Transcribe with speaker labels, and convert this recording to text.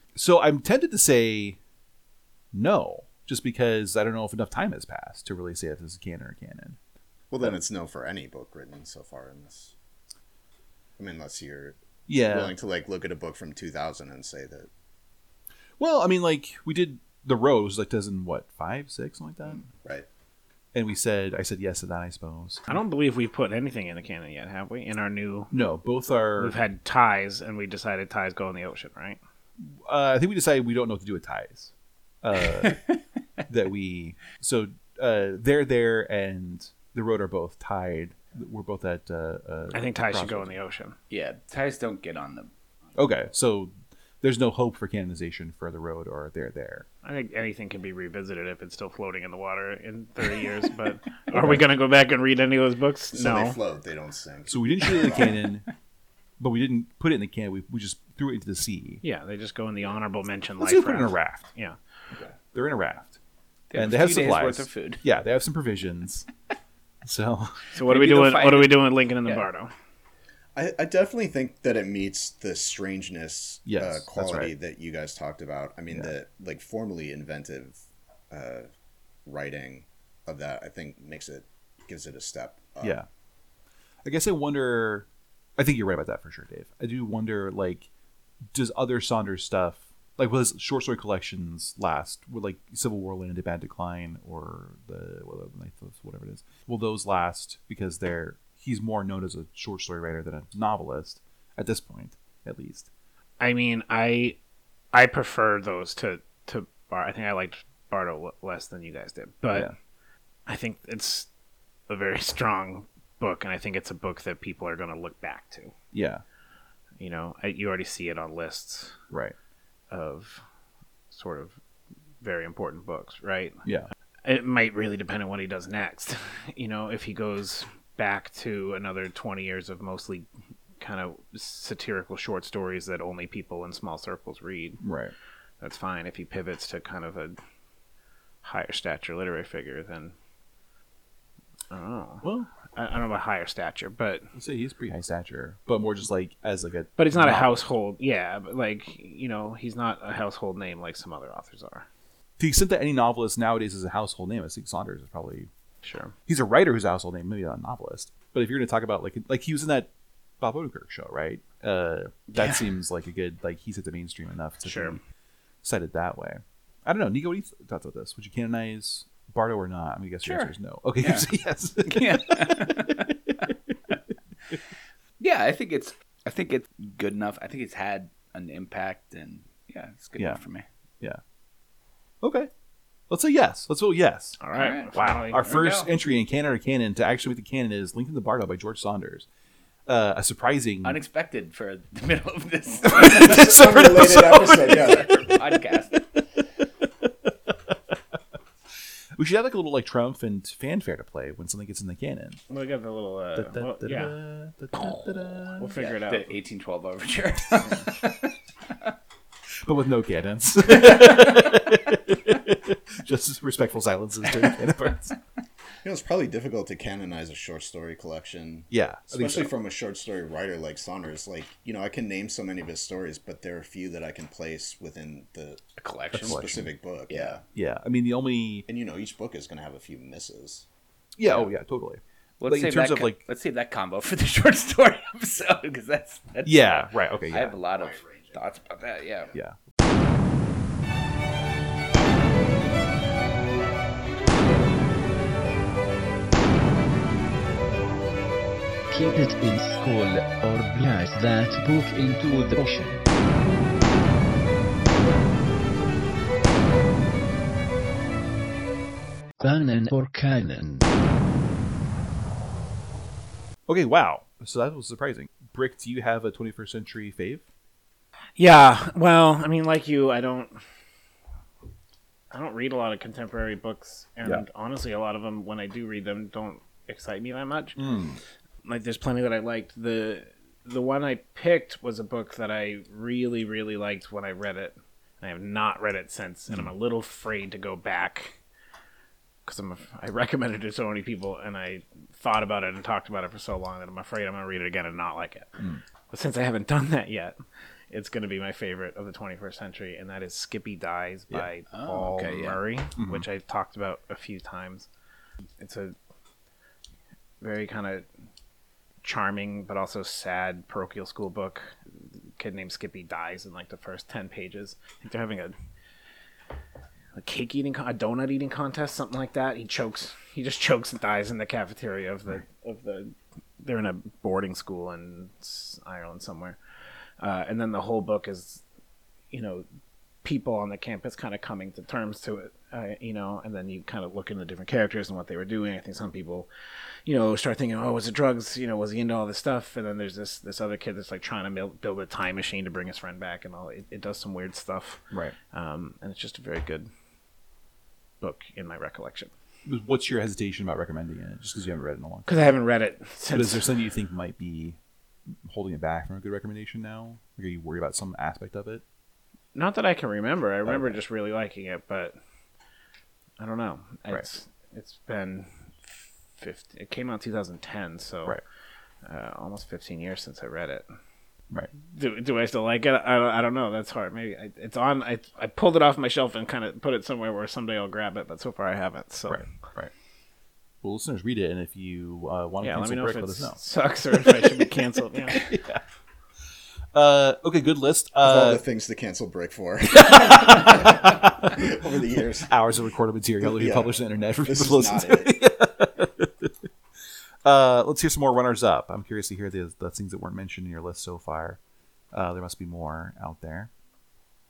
Speaker 1: So I'm tempted to say no, just because I don't know if enough time has passed to really say if this is canon or canon.
Speaker 2: Well, then it's no for any book written so far in this. I mean, unless you're
Speaker 1: Yeah.
Speaker 2: willing to like look at a book from 2000 and say that.
Speaker 1: Well, I mean, like we did the rose like does in what five, six, something like that,
Speaker 2: Right.
Speaker 1: and we said I said yes to that, I suppose.
Speaker 3: I don't believe we've put anything in the canon yet, have we? In our new.
Speaker 1: No, both are.
Speaker 3: We've had ties, and we decided ties go in the ocean, right?
Speaker 1: uh, I think we decided we don't know what to do with ties. Uh, that we so uh, they're there and the road are both tied. We're both at. Uh, uh,
Speaker 3: I think ties should go in the ocean.
Speaker 4: yeah. Ties don't get on the
Speaker 1: Okay, so there's no hope for canonization for the road or they're there.
Speaker 3: I think anything can be revisited if it's still floating in the water in 30 years. But are we going to go back and read any of those books?
Speaker 2: So
Speaker 3: no.
Speaker 2: they float, they don't sink.
Speaker 1: So we didn't shoot it in the cannon, but we didn't put it in the cannon. We, we just threw it into the sea.
Speaker 3: yeah, they just go in the honorable mention
Speaker 1: Let's
Speaker 3: life
Speaker 1: just put it in a
Speaker 3: raft.
Speaker 1: raft.
Speaker 3: Yeah.
Speaker 1: They're in a raft,
Speaker 4: have
Speaker 1: and
Speaker 4: a
Speaker 1: they have
Speaker 4: few days'
Speaker 1: supplies.
Speaker 4: worth of food.
Speaker 1: Yeah, they have some provisions. so
Speaker 3: So what are we
Speaker 4: Maybe they'll
Speaker 3: doing?
Speaker 4: find
Speaker 3: What are
Speaker 4: it.
Speaker 3: we doing with Lincoln and
Speaker 4: Yeah.
Speaker 3: Lombardo?
Speaker 2: I, I definitely think that it meets the strangeness
Speaker 1: Yes,
Speaker 2: uh,
Speaker 1: that's
Speaker 2: quality
Speaker 1: right.
Speaker 2: that you guys talked about. I mean, the like formally inventive uh, writing of that, I think, makes it gives it a step. Up.
Speaker 1: yeah, I guess I wonder. I think you're right about that for sure, Dave. I do wonder, like, does other Saunders stuff, like, will his short story collections last? Will like Civil War Land a Bad Decline or the well, the Ninth of- whatever it is? Will those last because they're he's more known as a short story writer than a novelist at this point, at least.
Speaker 3: I mean, I I prefer those to to Bar. I think I liked Bardo l- less than you guys did, but
Speaker 1: Yeah.
Speaker 3: I think it's a very strong book, and I think it's a book that people are going to look back to.
Speaker 1: Yeah,
Speaker 3: You know, I, you already see it on lists
Speaker 1: right.
Speaker 3: of sort of very important books, right?
Speaker 1: Yeah,
Speaker 3: It might really depend on what he does next. you know, if he goes back to another 20 years of mostly kind of satirical short stories that only people in small circles read,
Speaker 1: right.
Speaker 3: that's fine. If he pivots to kind of a higher stature literary figure, then I don't know.
Speaker 1: Well,
Speaker 3: I I don't know about higher stature, but
Speaker 1: I'd say he's pretty high stature, but more just like as like a.
Speaker 3: but he's not a
Speaker 1: novelist.
Speaker 3: household. Yeah, but like you know, he's not a household name like some other authors are.
Speaker 1: To the extent that any novelist nowadays is a household name, I think Saunders is probably
Speaker 3: Sure.
Speaker 1: he's a writer who's a household name, maybe not a novelist. But if you're going to talk about like like he was in that Bob Odenkirk show, right? Uh, that
Speaker 3: Yeah.
Speaker 1: seems like a good like he's at the mainstream enough to
Speaker 3: Sure.
Speaker 1: be cited that way. I don't know, Nico. What do you th- thoughts about this? Would you canonize Bardo or not? I mean, I guess
Speaker 4: Sure.
Speaker 1: your answer is no. Okay,
Speaker 4: Yeah.
Speaker 1: yes.
Speaker 4: yeah. yeah, I think it's I think it's good enough. I think it's had an impact and yeah, it's good
Speaker 1: Yeah.
Speaker 4: enough for me.
Speaker 1: okay, let's say yes. Let's vote yes.
Speaker 3: All right.
Speaker 4: All right.
Speaker 3: Wow.
Speaker 1: Our
Speaker 4: we
Speaker 1: first
Speaker 4: go.
Speaker 1: entry in Canon or Canon to actually meet the canon is Lincoln the Bardo by George Saunders. Uh, a surprising
Speaker 4: Unexpected for the middle of this
Speaker 1: separate
Speaker 2: Related
Speaker 1: episode.
Speaker 2: episode, yeah.
Speaker 4: podcast.
Speaker 1: We should have like a little like triumph and fanfare to play when something gets in the canon.
Speaker 3: we got the little. Uh, well, yeah, we'll
Speaker 1: But
Speaker 3: figure it out.
Speaker 4: The eighteen twelve overture.
Speaker 1: with no cannons. Just respectful silences during canon parts.
Speaker 2: You know, it's probably difficult to canonize a short story collection.
Speaker 1: Yeah. I think
Speaker 2: Especially
Speaker 1: so.
Speaker 2: from a short story writer like Saunders, like you know, I can name so many of his stories, but there are few that I can place within the
Speaker 4: A collection.
Speaker 2: specific book. Yeah,
Speaker 1: Yeah. I mean the only
Speaker 2: and you know, each book is going to have a few misses.
Speaker 1: Yeah, oh yeah, totally.
Speaker 4: Let's
Speaker 1: Like, in
Speaker 4: save
Speaker 1: terms
Speaker 4: that
Speaker 1: of,
Speaker 4: co-
Speaker 1: like-
Speaker 4: let's save that combo for the short story episode because that's, that's
Speaker 1: Yeah, right, okay,
Speaker 4: I
Speaker 1: yeah.
Speaker 4: have a lot of thoughts about that. Yeah.
Speaker 1: Yeah.
Speaker 5: Keep it in school or blast that book into the ocean. Canon or canon.
Speaker 1: Okay, wow. So that was surprising. Brick, do you have a twenty first century fave?
Speaker 3: Yeah, well, I mean, like you, I don't, I don't read a lot of contemporary books, and
Speaker 1: Yeah.
Speaker 3: honestly, a lot of them, when I do read them, don't excite me that much.
Speaker 1: Mm.
Speaker 3: Like, there's plenty that I liked. the The one I picked was a book that I really, really liked when I read it. I have not read it since, and I'm
Speaker 4: Hmm.
Speaker 3: a little afraid to go back because I'm. af- I recommended it to so many people, and I thought about it and talked about it for so long that I'm afraid I'm gonna read it again and not like it.
Speaker 4: Hmm.
Speaker 3: But since I haven't done that yet, it's going to be my favorite of the 21st century, and that is Skippy Dies by
Speaker 4: Oh,
Speaker 3: Paul
Speaker 4: okay, yeah. Mm-hmm.
Speaker 3: Murray, which I've talked about a few times. It's a very kind of charming but also sad parochial school book. Kid named Skippy dies in like the first 10 pages. I think they're having a a cake eating con- a donut eating contest something like that he chokes he just chokes and dies in the cafeteria of the of the they're in a boarding school in S- Ireland somewhere uh, and then the whole book is you know people on the campus kind of coming to terms to it, uh, you know, and then you kind of look into different characters and what they were doing. I think some people, you know, start thinking, oh, was it drugs? You know, was he into all this stuff? And then there's this this other kid that's like trying to mil- build a time machine to bring his friend back, and all. It, it does some weird stuff,
Speaker 1: Right.
Speaker 3: um, and it's just a very good book in my recollection
Speaker 1: What's your hesitation about recommending it? Just because you haven't read it in a long time.
Speaker 3: because I haven't read it
Speaker 1: But
Speaker 3: since.
Speaker 1: is there something you think might be holding it back from a good recommendation now? Like, are you worried about some aspect of it?
Speaker 3: Not that I can remember. I remember just really liking it, but I don't know. It's it's been 15, it came out 2010, so
Speaker 1: Right.
Speaker 3: uh, almost 15 years since I read it.
Speaker 1: Right.
Speaker 3: Do, do I still like it? I don't, I don't know. That's hard. Maybe I, it's on. I, I pulled it off my shelf and kind of put it somewhere where someday I'll grab it, but so far I haven't. So
Speaker 1: Right. Right. Well, listeners, read it, and if you uh, want to
Speaker 3: yeah, let
Speaker 1: cancel
Speaker 3: me know
Speaker 1: break,
Speaker 3: if
Speaker 1: let
Speaker 3: it
Speaker 1: us know.
Speaker 3: sucks or if I should be canceled. Yeah.
Speaker 1: Uh, okay, good list.
Speaker 2: Of all
Speaker 1: Uh,
Speaker 2: the things to cancel break for over the years.
Speaker 1: hours of recorded material that we
Speaker 2: Yeah.
Speaker 1: published on the internet for
Speaker 2: This
Speaker 1: people
Speaker 2: is
Speaker 1: to listen
Speaker 2: not
Speaker 1: to.
Speaker 2: it.
Speaker 1: Uh, let's hear some more runners up. I'm curious to hear the, the things that weren't mentioned in your list so far. Uh, there must be more out there.